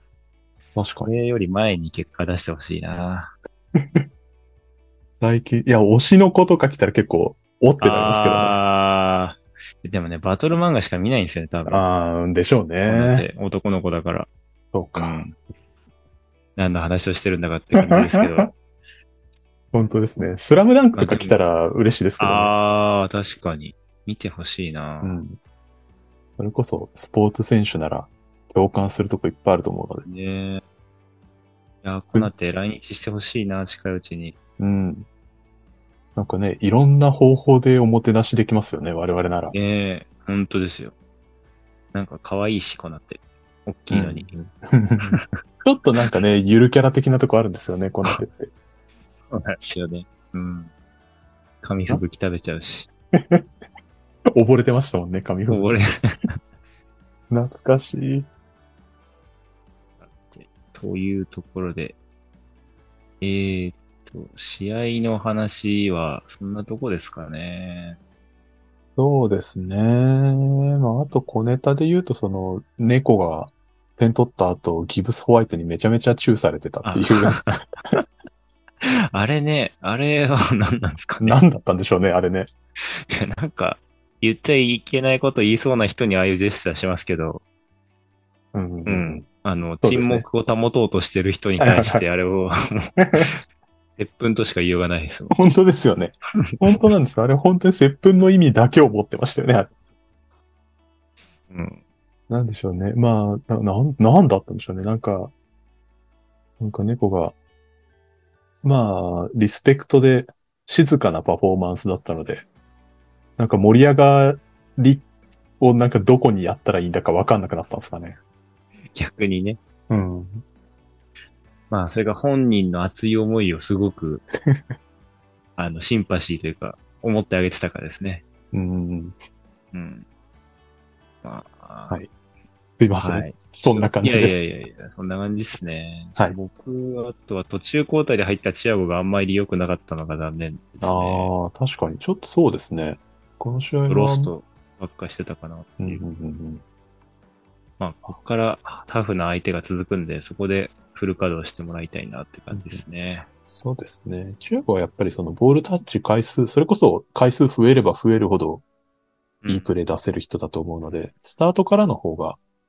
確かこに。れより前に結果出してほしいな。最近、いや、推しの子とか来たら結構、おってなりますけどね。あーでもね、バトル漫画しか見ないんですよね、多分。ああ、でしょうだってね。男の子だから。そうか。うん何の話をしてるんだかって感じですけ ど。本当ですね。スラムダンクとか来たら嬉しいですけど、ね。ああ、確かに。見てほしいな、うん。それこそ、スポーツ選手なら、共感するとこいっぱいあると思うので。ねえ。いや、こうなって来日してほしいな、近いうちに。うん。なんかね、いろんな方法でおもてなしできますよね、我々なら。ねえ、本当ですよ。なんか可愛いし、こうなって。大きいのに。ちょっとなんかね、ゆるキャラ的なとこあるんですよね、この人 って。そうなんですよね。うん。紙吹雪食べちゃうし。溺れてましたもんね、髪風。俺、懐かしい。というところで。えーっと、試合の話は、そんなとこですかね。そうですね。まあ、あと小ネタで言うと、その、猫が点取った後、ギブスホワイトにめちゃめちゃチューされてたっていう、 あれね、あれは何なんですかね。何だったんでしょうね、あれね。いやなんか、言っちゃいけないこと言いそうな人にああいうジェスチャーしますけど、うん。うん。あの、そうです沈ね黙を保とうとしてる人に対 して、あれを、もう接吻としか言いようがないですもん。本当ですよね。本当なんですよ。あれ本当に接吻の意味だけを持ってましたよね。あれうん。なんでしょうね。まあ、な、なんなんだったんでしょうね。なんか、なんか猫が、まあ、リスペクトで静かなパフォーマンスだったので、なんか盛り上がりをなんかどこにやったらいいんだかわかんなくなったんですかね。逆にね。うん。まあ、それが本人の熱い思いをすご く、あの、シンパシーというか、思ってあげてたかですね。うん。うん。まあ、はいすいません。はい。そんな感じですいやいやいやいや、そんな感じですね。はい僕は、あとは途中交代で入ったチアゴがあんまり良くなかったのが残念ですね。ああ、確かに。ちょっとそうですね。この試合は。ロストばっかしてたかなってうんうんいう。うんうん。まあ、ここからタフな相手が続くんで、そこでフル稼働してもらいたいなって感じですね。そうですね。中国はやっぱりそのボールタッチ回数、それこそ回数増えれば増えるほどいいプレー出せる人だと思うので、スタートからの方が